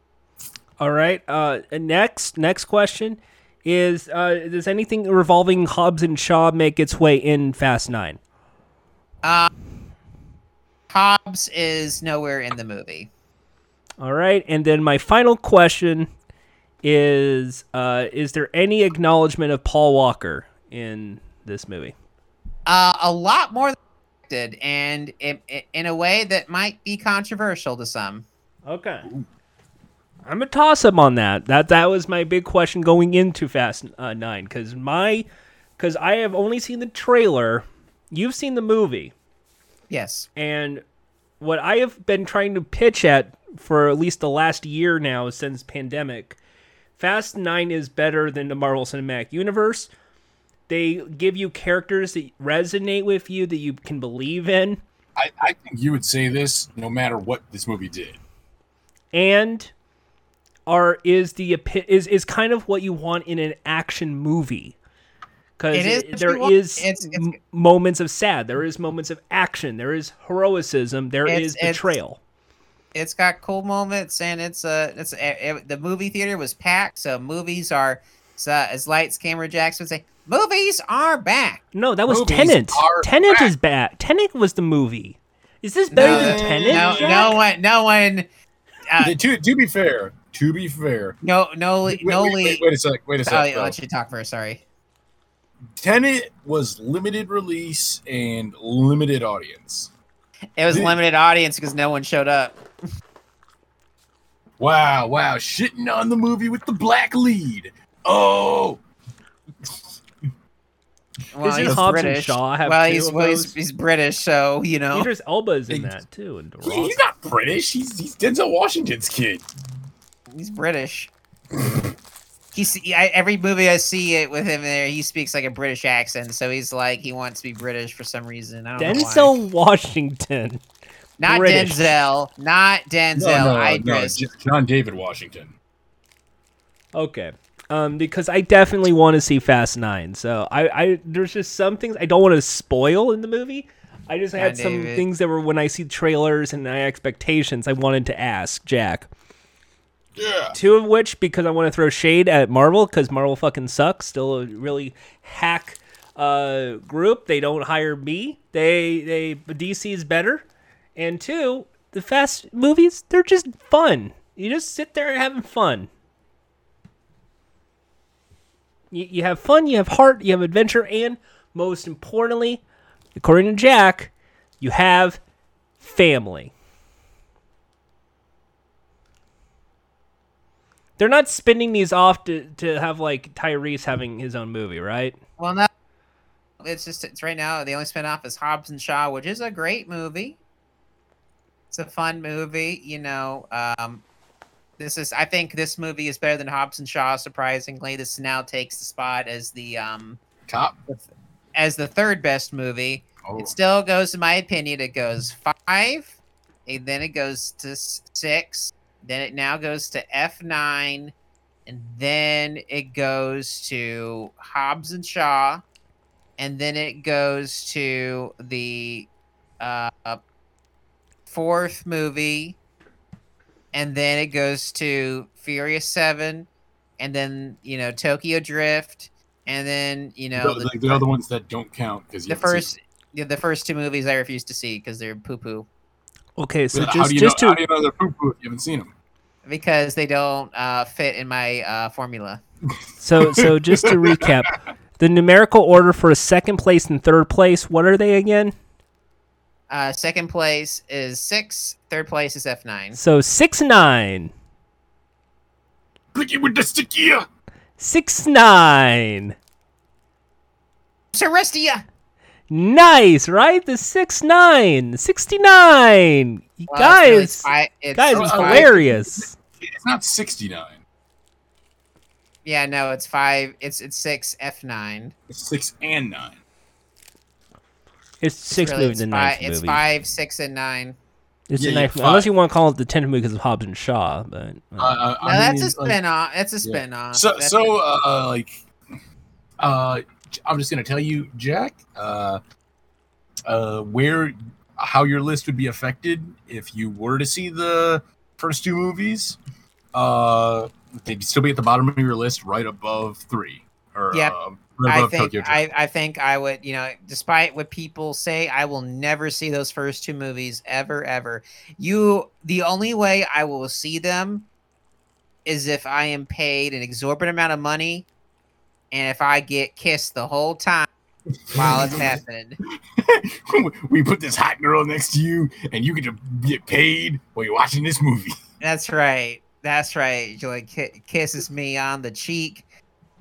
All right. Uh, and next, next question is: uh, Does anything revolving Hobbs and Shaw make its way in Fast Nine? Hobbs is nowhere in the movie. All right. And then my final question is: uh, Is there any acknowledgement of Paul Walker in this movie? Uh, a lot more than expected, and in, in a way that might be controversial to some. Okay. I'm a toss up on that. That that was my big question going into Fast uh, Nine because my because I have only seen the trailer. You've seen the movie, Yes. and what I have been trying to pitch at for at least the last year now since pandemic, Fast Nine is better than the Marvel Cinematic Universe. They give you characters that resonate with you that you can believe in. I, I think you would say this no matter what this movie did. and are is the epi- is is kind of what you want in an action movie because It is what there you want. is It's- it's- m- moments of sad there is moments of action there is heroism there It's- is it's- betrayal It's got cool moments, and it's uh, it's uh, uh, the movie theater was packed, so movies are so as lights, camera, Jackson would say, movies are back. no that was Movies tenant are tenant back. is bad tenant was the movie is this better than tenant No, Jack? no one, no one, Uh, The- to, to be fair, to be fair. no, no, Wait, no. wait, wait, wait a sec. Wait a oh, sec. I'll though. let you talk first. Sorry. Tenet was limited release and limited audience. It was Dude. limited audience because no one showed up. Wow, wow, shitting on the movie with the black lead. Oh, Well, Isn't he's Hobbs and British. Shaw have well, two he's, of well he's, those? he's British, so you know. Idris Elba's in Ex- that too and he- Rock. he's not British. He's, he's Denzel Washington's kid. He's British. He's I, every movie I see it with him there. He speaks like a British accent, so he's like he wants to be British for some reason. I don't know why. Denzel Washington not British. Denzel, not Denzel. Oh, Idris. J- John David Washington. Okay. Um, because I definitely want to see Fast Nine. So I, I there's just some things I don't want to spoil in the movie. I just had Yeah, some David. things that were when I see trailers and my expectations I wanted to ask Jack. Yeah. Two of which because I want to throw shade at Marvel because Marvel fucking sucks. Still a really hack uh, group. They don't hire me. They they DC is better. And two, the Fast movies they're just fun. You just sit there and having fun. You, you have fun, you have heart, you have adventure, and most importantly, according to Jack, you have family. They're not spinning these off to, to have like Tyrese having his own movie, right? Well, no, it's just it's right now. The only spinoff is Hobbs and Shaw, which is a great movie. It's a fun movie, you know. Um, this is I think this movie is better than Hobbs and Shaw. Surprisingly, this now takes the spot as the um Top. as the third best movie. Oh, It still goes, in my opinion, it goes five, and then it goes to s- six, then it now goes to F nine, and then it goes to Hobbs and Shaw, and then it goes to the uh, fourth movie, and then it goes to Furious Seven, and then you know Tokyo Drift, and then you know the, the, the other ones that don't count because the first yeah, the first two movies I refuse to see because they're poo poo Okay, so how just do you just know, how to do you know they're poo poo if you haven't seen them? because they don't uh, fit in my uh, formula. so so just to recap, the numerical order for a second place and third place, what are they again? Uh, second place is six. Third place is F nine. So six nine, Click it with the stick here. six nine, Celestia. Nice, right? The 6 9 69. You guys, guys, it's five. hilarious. It's not 69. Yeah, no, it's five. It's it's six F nine. It's 6 and 9. It's six Really, movies it's, in five, ninth it's movie. five, six, and nine. It's Yeah, the yeah, ninth, five. unless you want to call it the tenth movie because of Hobbs and Shaw, but uh, Uh, No, I that's mean, a like- spin off. That's a yeah. spin off. So, so uh, like, uh, I'm just gonna tell you, Jack, uh, uh, where how your list would be affected if you were to see the first two movies. Uh, they'd still be at the bottom of your list, right above three. Or, Yep. uh, right I above think Tokyo Drift. I, I think I would, you know, despite what people say, I will never see those first two movies ever, ever. You, the only way I will see them is if I am paid an exorbitant amount of money, and if I get kissed the whole time while it's happening. we put this hot girl next to you, and you get to get paid while you're watching this movie. That's right. That's right. She like ki- kisses me on the cheek,